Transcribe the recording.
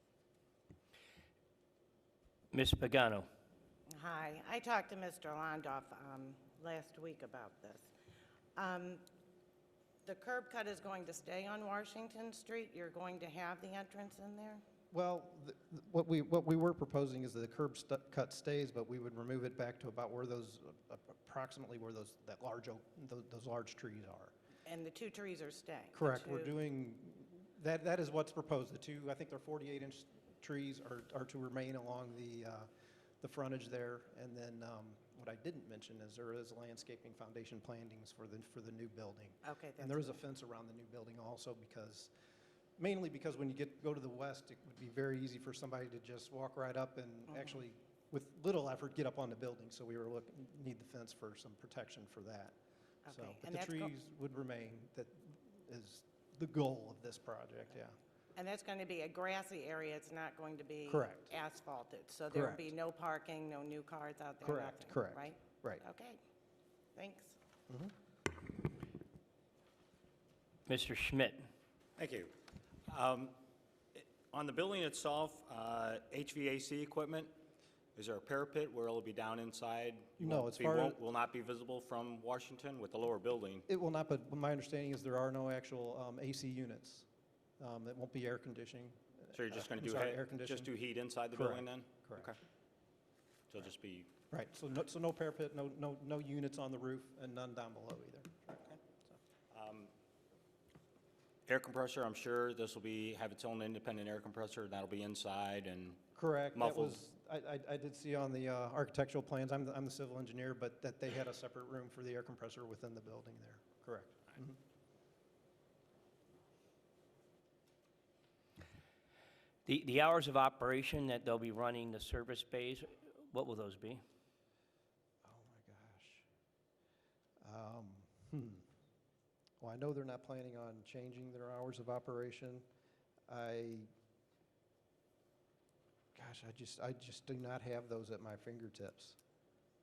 Ms. Pagano? Hi, I talked to Mr. Londoff um, last week about this. Um, The curb cut is going to stay on Washington Street? You're going to have the entrance in there? Well, th- th- what we, what we were proposing is that the curb stu- cut stays, but we would remove it back to about where those, uh, approximately where those, that large, oak- tho- those large trees are. And the two trees are staying? the Correct, we're two- doing, that, that is what's proposed. The two, I think they're 48-inch trees are, are to remain along the, uh, the frontage there. And then um, what I didn't mention is there is landscaping foundation plantings for the, for the new building. Okay, And there is a fence around the new building also because, mainly because when you get, go to the west, it would be very easy for somebody to just walk right up Mm-hmm. and actually, with little effort, get up on the building. So we were looking, need the fence for some protection for that. So, Okay, but and the that's go- trees would remain, that is the goal of this project, yeah. And that's going to be a grassy area, it's not going to be... Correct. Asphalted? So there will Correct. be no parking, no new cars out there, Correct, nothing, correct, right? right. Okay, thanks. Mr. Schmidt? Thank you. Um, i- On the building itself, uh, HVAC equipment, is there a parapet where it'll be down inside? No, Won't as be- far won't- as- Will not be visible from Washington with the lower building? It will not, but my understanding is there are no actual um, AC units. Um, It won't be air conditioning. So you're just Uh, going I'm to do, sorry, he- air just do conditioning? heat inside the Correct, building then? correct. Okay. So it'll just be, Right, so no, so no parapet, no, no, no units on the roof, and none down below either. So, air compressor, I'm sure this will be, have its own independent air compressor, and that'll be inside and, Correct. That Muffled. was, I, I I did see on the uh, architectural plans, I'm, the- I'm the civil engineer, but that they had a separate room for the air compressor within the building there. Correct. Mhm. The the hours of operation that they'll be running the service bays, what will those be? Oh, my gosh. Um, hmm. Well, I know they're not planning on changing their hours of operation. I, gosh, I just, I just do not have those at my fingertips.